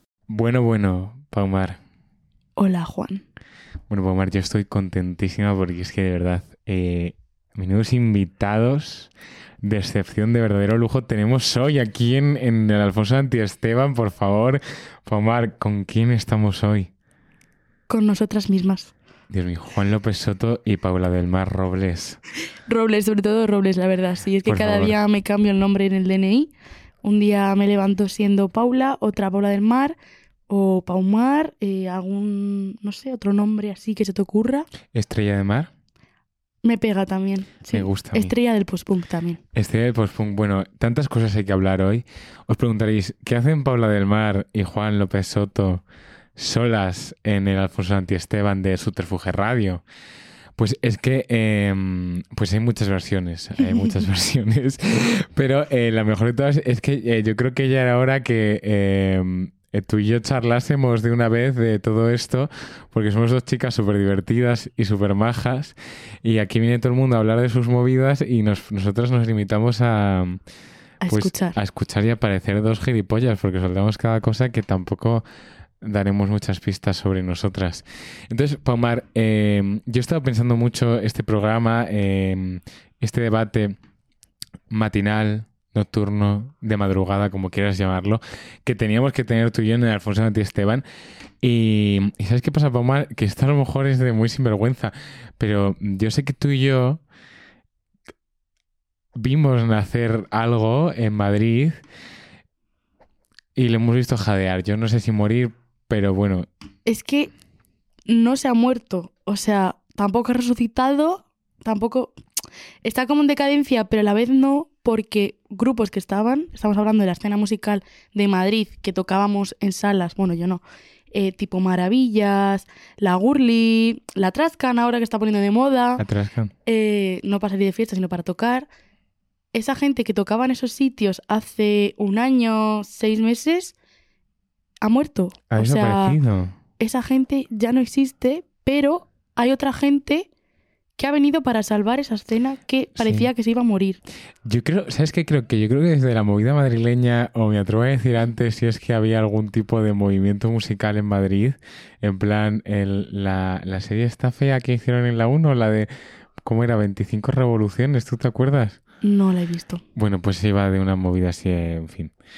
Bueno, bueno, Paumar. Hola Juan. Bueno, Paumar, yo estoy contentísima porque es que de verdad, eh, menudos invitados de excepción de verdadero lujo tenemos hoy aquí en, en el Alfonso Antiesteban, por favor. Paumar, ¿con quién estamos hoy? Con nosotras mismas. Dios mío, Juan López Soto y Paula del Mar Robles. Robles, sobre todo Robles, la verdad. Sí, es que Por cada favor. día me cambio el nombre en el DNI. Un día me levanto siendo Paula, otra Paula del Mar o Paumar, eh, algún, no sé, otro nombre así que se te ocurra. Estrella de Mar, Me pega también. sí. me gusta. a mí. Estrella del post-punk también. Estrella del post-punk. Este, pues, Bueno, tantas cosas hay que hablar hoy. Os preguntaréis, ¿qué hacen Paula del Mar y Juan López Soto solas en el Alfonso Antiesteban de Subterfuge Radio? Pues es que em, pues hay muchas versiones, hay muchas versiones, pero eh, la mejor de todas es que eh, yo creo que ya era hora que em, eh, tú y yo charlásemos de una vez de todo esto, porque somos dos chicas súper divertidas y súper majas, y aquí viene todo el mundo a hablar de sus movidas y nos- nosotros nos limitamos a, A pues, escuchar. a escuchar y a parecer dos gilipollas, porque soltamos cada cosa que tampoco daremos muchas pistas sobre nosotras. Entonces, Paumar, eh, yo he estado pensando mucho este programa, eh, este debate matinal, nocturno, de madrugada, como quieras llamarlo, que teníamos que tener tú y yo en el Alfonso Nati Esteban. Y, ¿y ¿sabes qué pasa, Paumar? Que esto a lo mejor es de muy sinvergüenza, pero yo sé que tú y yo vimos nacer algo en Madrid y lo hemos visto jadear. Yo no sé si morir, pero bueno, Es que no se ha muerto. O sea, tampoco ha resucitado, tampoco... Está como en decadencia, pero a la vez no, porque grupos que estaban, estamos hablando de la escena musical de Madrid, que tocábamos en salas, bueno, yo no, eh, tipo Maravillas, La Gurli, La Trascan ahora que está poniendo de Ah. moda, Atrascan. eh, no para salir de fiesta, sino para tocar. Esa gente que tocaba en esos sitios hace un año, seis meses, ha muerto. Ha o sea, desaparecido. esa gente ya no existe, pero hay otra gente que ha venido para salvar esa escena que parecía que se iba a morir. Yo creo, ¿sabes qué creo? Que yo creo que desde la movida madrileña, o me atrevo a decir antes, si es que había algún tipo de movimiento musical en Madrid, en plan, el- la, la serie está fea que hicieron en la 1, la de, ¿cómo era? 25 revoluciones, ¿tú te acuerdas? No la he visto. Bueno, pues se iba de una movida así, eh, en fin.